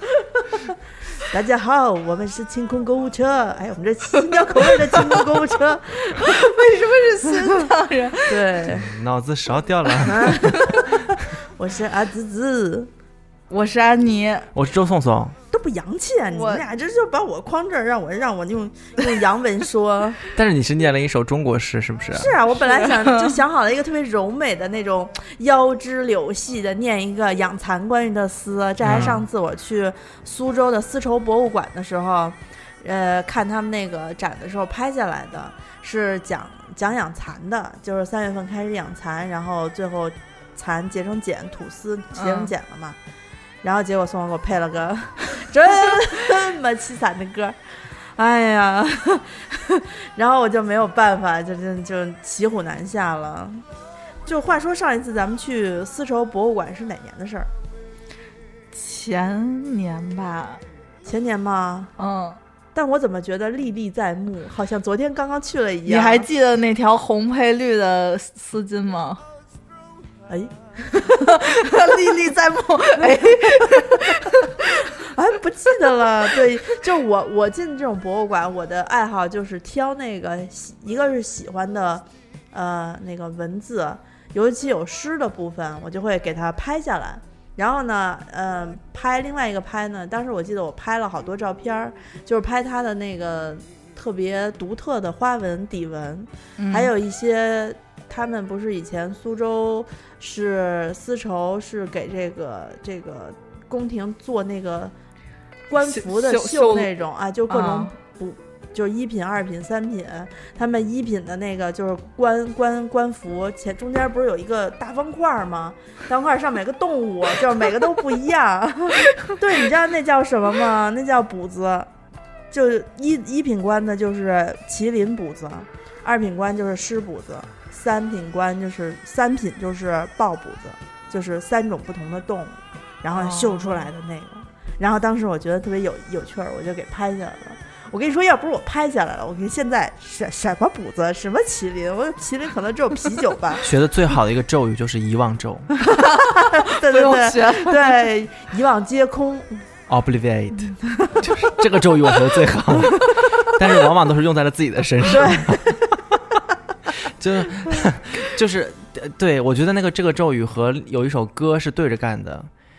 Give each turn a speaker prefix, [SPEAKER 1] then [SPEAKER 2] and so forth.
[SPEAKER 1] 大家好，我们是清空购物车。哎，我们这新疆口味的清空购物车，
[SPEAKER 2] 为什么是新疆人？
[SPEAKER 1] 对，
[SPEAKER 3] 脑子烧掉了。
[SPEAKER 1] 我是阿紫紫，
[SPEAKER 2] 我是安妮，
[SPEAKER 3] 我是周颂颂，
[SPEAKER 1] 都不洋气啊！你
[SPEAKER 2] 我
[SPEAKER 1] 们俩这就把我框这儿，让我让我用用洋文 说。
[SPEAKER 3] 但是你是念了一首中国诗，是不是？。
[SPEAKER 1] 是啊，我本来想就想好了一个特别柔美的那种腰肢柳细的，念一个养蚕关于的诗。这还上次我去苏州的丝绸博物馆的时候，呃，看他们那个展的时候拍下来的，是讲讲养蚕的，就是三月份开始养蚕，然后最后蚕结成茧，吐丝结成茧了嘛。
[SPEAKER 2] 嗯
[SPEAKER 1] 然后结果宋文给我配了 个这么凄惨的歌儿，哎呀， 然后我就没有办法，就就就骑虎难下了。就话说上一次咱们去丝绸博物馆是哪年的事儿？
[SPEAKER 2] 前年吧，
[SPEAKER 1] 前年吗？
[SPEAKER 2] 嗯，
[SPEAKER 1] 但我怎么觉得历历在目，好像昨天刚刚去了一
[SPEAKER 2] 你
[SPEAKER 1] 样。
[SPEAKER 2] 还记得那条红配绿的丝巾吗？
[SPEAKER 1] 哎
[SPEAKER 2] 历历在 目。哎，
[SPEAKER 1] 哎不记得了。对，就我我进这种博物馆，我的爱好就是挑那个喜一个是喜欢的，呃，那个文字，尤其有诗的部分，我就会给它拍下来。然后呢，嗯、拍另外一个拍呢，当时我记得我拍了好多照片儿，就是拍它的那个特别独特的花纹底纹，
[SPEAKER 2] 嗯
[SPEAKER 1] 还有一些他们不是以前苏州是丝绸是给这个这个宫廷做那个官
[SPEAKER 2] 绣
[SPEAKER 1] 服的
[SPEAKER 2] 绣
[SPEAKER 1] 绣
[SPEAKER 2] 绣
[SPEAKER 1] 那种啊，就各种
[SPEAKER 2] 啊
[SPEAKER 1] 补。就是一品、二品、三品，他们一品的那个就是官官官服，前中间不是有一个大方块儿吗？方块上面有个动物，就是每个都不一样。 对，你知道那叫什么吗？那叫补子，就是一一品官的就是麒麟补子，二品官就是狮补子，三品官就是三品就是豹补子，就是三种不同的动物，然后绣出来的那个。
[SPEAKER 2] 哦
[SPEAKER 1] 然后当时我觉得特别有有趣儿，我就给拍下来了。我跟你说，要不是我拍下来了，我跟现在什什么补子，什么麒麟，我麒麟可能只有啤酒吧
[SPEAKER 3] 学的最好的一个咒语就是遗忘咒
[SPEAKER 1] 对
[SPEAKER 2] 不
[SPEAKER 1] 对
[SPEAKER 2] 用
[SPEAKER 1] 对，
[SPEAKER 2] 学。
[SPEAKER 1] 对，一望皆空。
[SPEAKER 3] ，obliviate，就是 这个咒语我学的最好，但是往往都是用在了自己的身上。 就是就是呃对，我觉得那个这个咒语和有一首歌是对着干的，